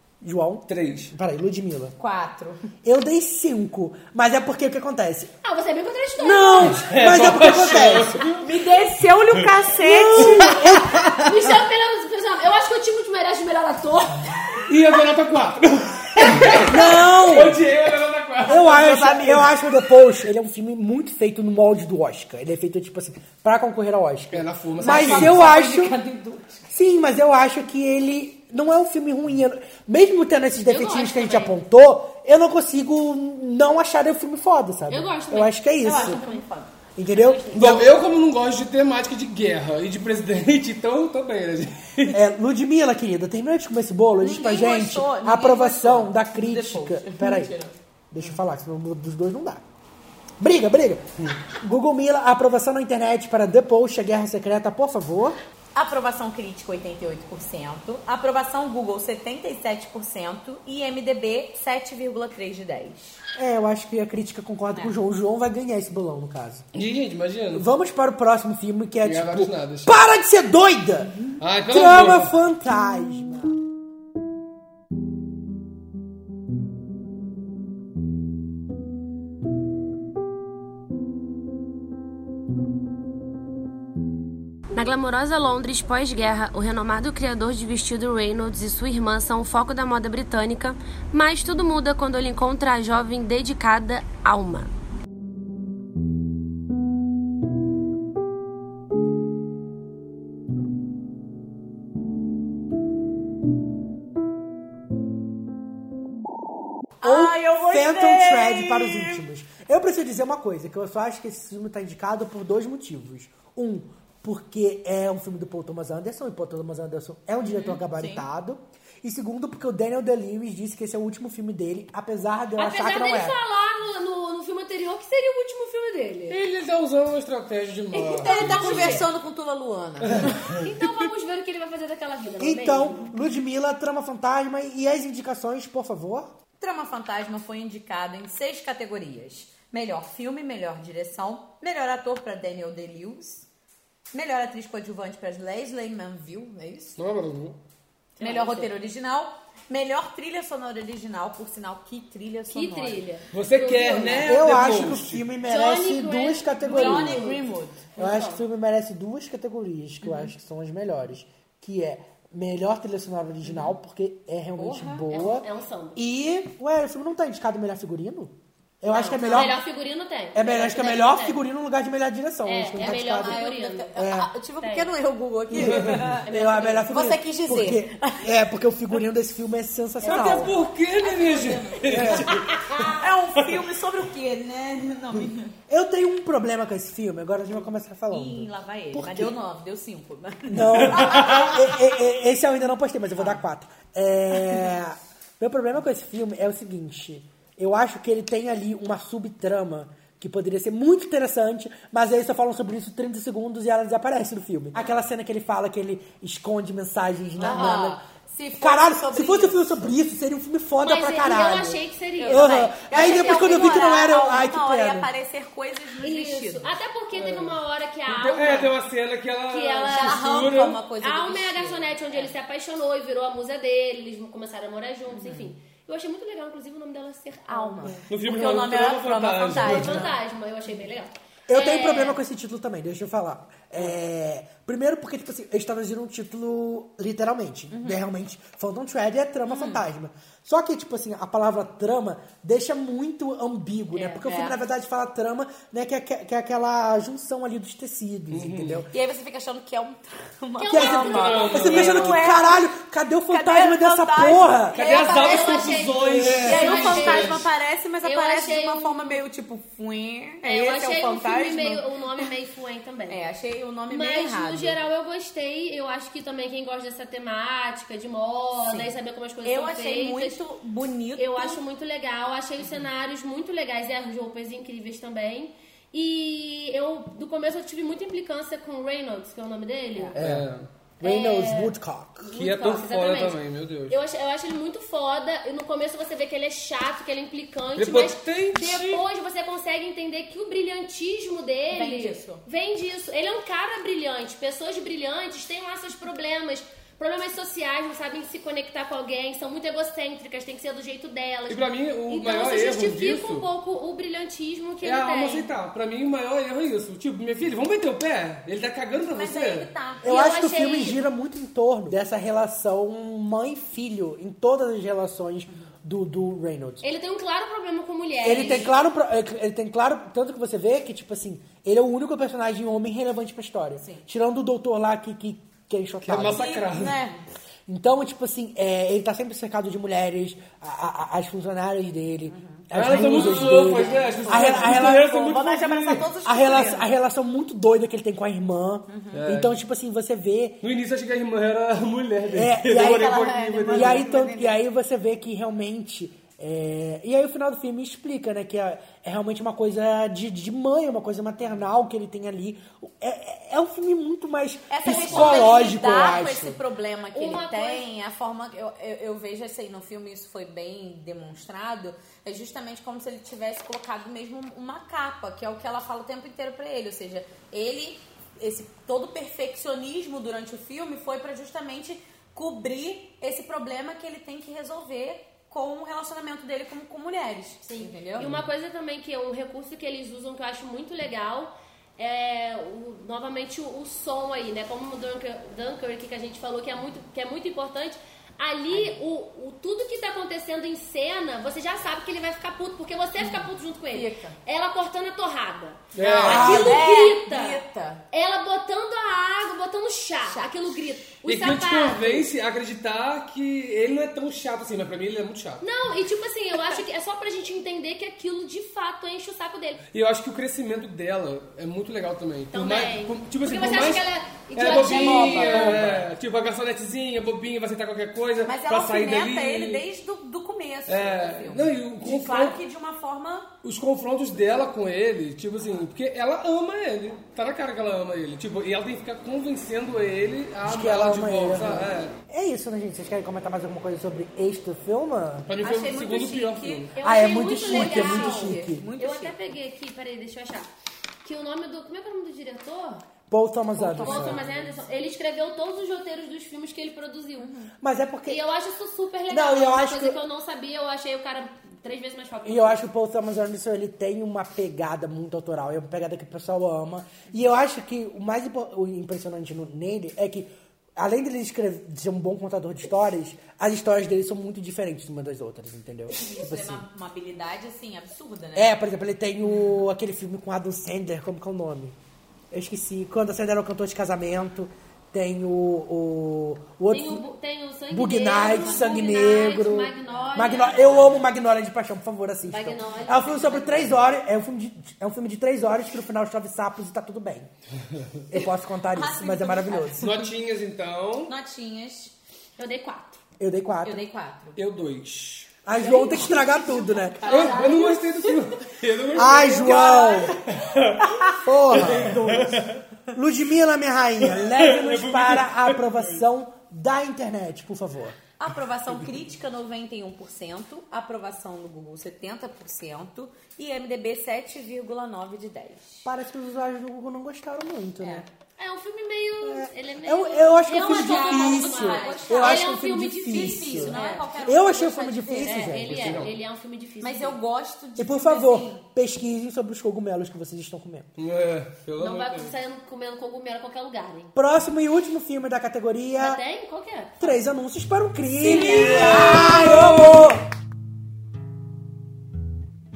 João? Três. Peraí, Ludmilla. Quatro. Eu dei cinco, mas é porque o que acontece? Ah, você é bem contraditório. Não! Mas é porque acontece. Me desceu-lhe um o cacete. Michel Pelé, pessoal, eu acho que o time te merece o melhor ator. E a nota 4. Não! Odiei a nota 4. Eu acho, eu acho que o The Post, ele é um filme muito feito no molde do Oscar. Ele é feito, tipo assim, pra concorrer ao Oscar. É, na forma. Mas sabe? eu Só acho. indicado em dois. Sim, mas eu acho que ele não é um filme ruim. Eu- Mesmo tendo esses defeitinhos que a gente apontou, eu não consigo não achar ele um filme foda, sabe? Eu gosto Eu também. acho que é Eu isso. acho também Entendeu? Bom, eu como não gosto de temática de guerra e de presidente, então tô bem, né, gente? É, Ludmilla, querida, termina de comer esse bolo, diz pra Ninguém gente gostou, ninguém a aprovação gostou da crítica. Depois. Peraí, Mentira. deixa eu falar, senão dos dois não dá. Briga, briga. Google Mila, a aprovação na internet para The Post, a Guerra Secreta, por favor. Aprovação crítica 88%, aprovação Google 77% e MDB 7,3 de 10. É, eu acho que a crítica É. concorda com o João. O João vai ganhar esse bolão, no caso. Gente, imagina. Vamos para o próximo filme, que é Ganhar tipo... vários nadas. Para de ser doida! Ai, pelo Trama amor. Fantasma. Na glamourosa Londres pós-guerra, o renomado criador de vestido Reynolds e sua irmã são o foco da moda britânica, mas tudo muda quando ele encontra a jovem dedicada Alma. Ou Ai, eu gostei! Phantom Thread para os íntimos. Eu preciso dizer uma coisa, que eu só acho que esse filme está indicado por dois motivos. Um, porque é um filme do Paul Thomas Anderson, e Paul Thomas Anderson é um diretor gabaritado. E segundo, porque o Daniel Day-Lewis disse que esse é o último filme dele, apesar de eu achar Apesar que não dele é. falar no, no, no filme anterior que seria o último filme dele. Ele tá usando uma estratégia de morte. Ele tá conversando com Tula Luana. Então vamos ver o que ele vai fazer daquela vida, não é Então, mesmo? Ludmilla, Trama Fantasma e as indicações, por favor. Trama Fantasma foi indicado em seis categorias: melhor filme, melhor direção, melhor ator para Daniel Day-Lewis, melhor atriz coadjuvante para Leslie Manville, é isso? Não é Manu? não Melhor sei. roteiro original, melhor trilha sonora original, por sinal, que trilha sonora. trilha. Você quer, né? Eu The acho que o Post? filme merece duas categorias. Johnny Greenwood. Eu acho que o filme merece duas categorias Uhum. que eu acho que são as melhores. Que é melhor trilha sonora original, porque é realmente Porra, boa. É um, é um samba. E, ué, o filme não tá indicado melhor figurino? Eu acho que é Não, melhor. Melhor figurino tem. É melhor, acho que é Tem, melhor tem. figurino no lugar de melhor direção. É, acho que não é tá Ah, melhor indicado. figurino. É. Eu tive um pequeno erro Google aqui. é Eu, a É melhor figurino. Você quis dizer. Porque- é, porque o figurino desse filme é sensacional. Até porque, né, minha gente? É um filme sobre o quê, né? Não, menina. Eu tenho um problema com esse filme, agora a gente vai começar falando. Ih, lá vai ele. Por Mas quê? deu nove, deu cinco. Não. E- e- e- esse eu ainda não postei, mas eu vou dar quatro. É, Meu problema com esse filme é o seguinte: eu acho que ele tem ali uma subtrama que poderia ser muito interessante, mas aí só falam sobre isso 30 segundos e ela desaparece do filme. Aquela cena que ele fala que ele esconde mensagens na. Aham. na- Se fosse caralho, sobre se fosse um filme sobre isso, seria um filme foda Mas é, pra eu- caralho. eu achei que seria. Aham. Eu Aí achei que é depois quando eu vi que não era, eu, ai que Uma hora ia pena. aparecer coisas nos vestidos. Isso. Até porque teve uma hora que a Então, Alma... É, tem uma cena que ela. Que ela censura. A Alma é a garçonete onde ele se apaixonou e virou a musa dele. Eles começaram a morar juntos, enfim. Eu achei muito legal, inclusive, o nome dela ser Alma. No filme Porque o nome é era Trama Fantasma. Fantasma. Fantasma, eu achei bem legal. Eu É, tenho problema com esse título também, deixa eu falar. É, primeiro porque, tipo assim, eles traduziram um título literalmente. Uhum. né? Realmente, Phantom Thread é Hum. trama fantasma. Só que, tipo assim, a palavra trama deixa muito ambíguo, né? Porque o é. filme, na verdade, fala trama, né? Que é, que é aquela junção ali dos tecidos, Uhum. entendeu? E aí você fica achando que é um trama. Que é Não, assim, mano. você fica achando que, Não é. caralho, cadê o fantasma o dessa fantasma? É. porra? É, Cadê as Eu altas achei- confusões? E aí Eu o achei- fantasma aparece, mas Eu aparece de achei uma forma meio tipo fuim. É, eu Esse achei é o o, filme fantasma. meio, o nome meio fluente também. É, achei o nome meio Mas, errado. no geral, eu gostei. Eu acho que também quem gosta dessa temática de moda Sim. e saber como as coisas Eu são achei feitas. muito bonito. Eu acho muito legal. Achei os cenários muito legais e as roupas incríveis também. E eu, do começo, eu tive muita implicância com o Reynolds, que é o nome dele. É. Reynolds Woodcock. Que é tão Nossa, foda exatamente. também, meu Deus. Eu acho, eu acho ele muito foda. E no começo você vê que ele é chato, que ele é implicante, Prepotente. mas depois você consegue entender que o brilhantismo dele Vem disso. vem disso. Ele é um cara brilhante. Pessoas brilhantes têm lá seus problemas. Problemas sociais, não sabem se conectar com alguém, são muito egocêntricas, tem que ser do jeito delas. E pra mim, o então, maior isso erro justifica disso- um pouco o brilhantismo que É ele a alma tem. aceitar. Pra mim, o maior erro é isso. Tipo, minha filha, vamos meter o pé? Ele tá cagando pra Mas você? aí que tá. Eu, E eu acho que o achei- filme gira muito em torno dessa relação mãe-filho, em todas as relações do, do Reynolds. Ele tem um claro problema com mulheres. Ele tem claro, pro- é, ele tem claro, tanto que você vê que, tipo assim, ele é o único personagem homem relevante pra história. Tirando o doutor lá que, que, que é Que é enxotado. tá massacrado. Né? Então, tipo assim, é, ele tá sempre cercado de mulheres, a- a- a- as funcionárias dele, Uhum. as Elas são Ah, tá muito musas fofas, dele. né? As tá. A, re- funcionárias a, rela- são muito Vontade de abraçar fofinhas. todos os a relação, a brasileiros. relação muito doida que ele tem com a irmã. Uhum. É. Então, tipo assim, você vê No início, eu achei que a irmã era a mulher dele. É, e Eu aí, demorei um ela- pouquinho pra e entender. aí, tanto- e aí você vê que realmente. é, e aí o final do filme explica, né? Que é, é realmente uma coisa de, de mãe, uma coisa maternal que ele tem ali. É, é- é um filme muito mais Essa psicológico, questão eu de lidar com acho. esse problema que Uma ele tem, a forma que eu, eu, eu vejo assim, no filme isso foi bem demonstrado, é justamente como se ele tivesse colocado mesmo uma capa, que é o que ela fala o tempo inteiro pra ele, ou seja, ele esse todo o perfeccionismo durante o filme foi pra justamente cobrir esse problema que ele tem que resolver com o relacionamento dele com, com mulheres. Sim, entendeu? E uma coisa também que é um recurso que eles usam que eu acho muito legal é o- novamente o, o som aí, né? Como o Dunker- Dunkirk que a gente falou que é muito, que é muito importante. Ali, o, o- tudo que tá acontecendo em cena, você já sabe que ele vai ficar puto, porque você fica puto junto com ele. Fica. Ela cortando a torrada. É. Aquilo É, grita. grita. Ela botando a água, botando chá. Aquilo grita. Os E que te sapatos. convence a acreditar que ele não é tão chato assim, mas pra mim ele é muito chato. Não, e tipo assim, eu acho que é só pra gente entender que aquilo de fato enche o saco dele. E eu acho que o crescimento dela é muito legal também. Por Também. mais- por- tipo assim, Porque você por mais... acha que ela é É bobinha, né? é, tipo a garçonetezinha, bobinha, vai aceitar qualquer coisa Mas pra ela sair dali. alfineta ele desde o do começo É, do filme. não, e o De- confronto- Claro que de uma forma... Os confrontos dela com ele, tipo assim, porque ela ama ele, tá na cara que ela ama ele, tipo, e ela tem que ficar convencendo ele a Acho amar que ela ela de ama ele, volta. né? é. É isso, né, gente? Vocês querem comentar mais alguma coisa sobre este filme? Pra é mim foi Achei o muito segundo pior chique. filme. Eu Ah, é achei muito, muito chique, é legal. muito chique. eu até peguei aqui, peraí, deixa eu achar. Que o nome do. Como é que é o nome do diretor? Paul Thomas Anderson. Paul Thomas Anderson. Ele escreveu todos os roteiros dos filmes que ele produziu. Mas é porque. E eu acho isso super legal. Não, eu Uma acho coisa que- que... eu não sabia, eu achei o cara três vezes mais famoso. E eu acho que o Paul Thomas Anderson ele tem uma pegada muito autoral, é uma pegada que o pessoal ama. E eu acho que o mais impo- o impressionante no- nele é que, além dele escrever, de ser um bom contador de histórias, as histórias dele são muito diferentes umas das outras, entendeu? Tipo assim, Isso é uma, uma habilidade, assim, absurda, né? É, por exemplo, ele tem o, aquele filme com Adam Sandler, como que é o nome? Eu esqueci. Quando Adam Sandler era o cantor de casamento, tem o. O, o outro. Tem o, bu- tem o Sangue Bug Negro, Night, Sangue Bug Negro. Night, Magnolia. Magno- Eu amo Magnolia de paixão, por favor, assista. Magnolia. É um filme sobre três horas. É um filme de, é um filme de três horas que no final chove sapos e tá tudo bem. Eu posso contar isso, mas é maravilhoso. Notinhas É. então. Notinhas. Eu dei quatro. Eu dei quatro. Eu dei quatro. Eu dois. A João tem que estragar tudo, né? Ah, Eu, eu não tá. gostei do filme. Eu não gostei. Ai, João! Porra! Eu dei Ludmilla, minha rainha, leve-nos para a aprovação da internet, por favor. Aprovação crítica 91%, aprovação no Google 70% e MDB 7,9 de 10. Parece que os usuários do Google não gostaram muito, né? É um filme meio. Ele é meio. Eu, eu acho que é um eu filme adoro difícil. demais. Eu Ele acho é que é um filme difícil, difícil. não é qualquer um Eu que achei o gosta filme de difícil, ver. É, gente. Ele é, ele é um filme difícil. Mas eu gosto de. E por favor, pesquisem sobre os cogumelos que vocês estão comendo. É, pelo Não amor vai de Deus. saindo comendo cogumelo em qualquer lugar, hein? Próximo e último filme da categoria: Já tem? Qual que é? Três anúncios para um crime. Ai, eu amo!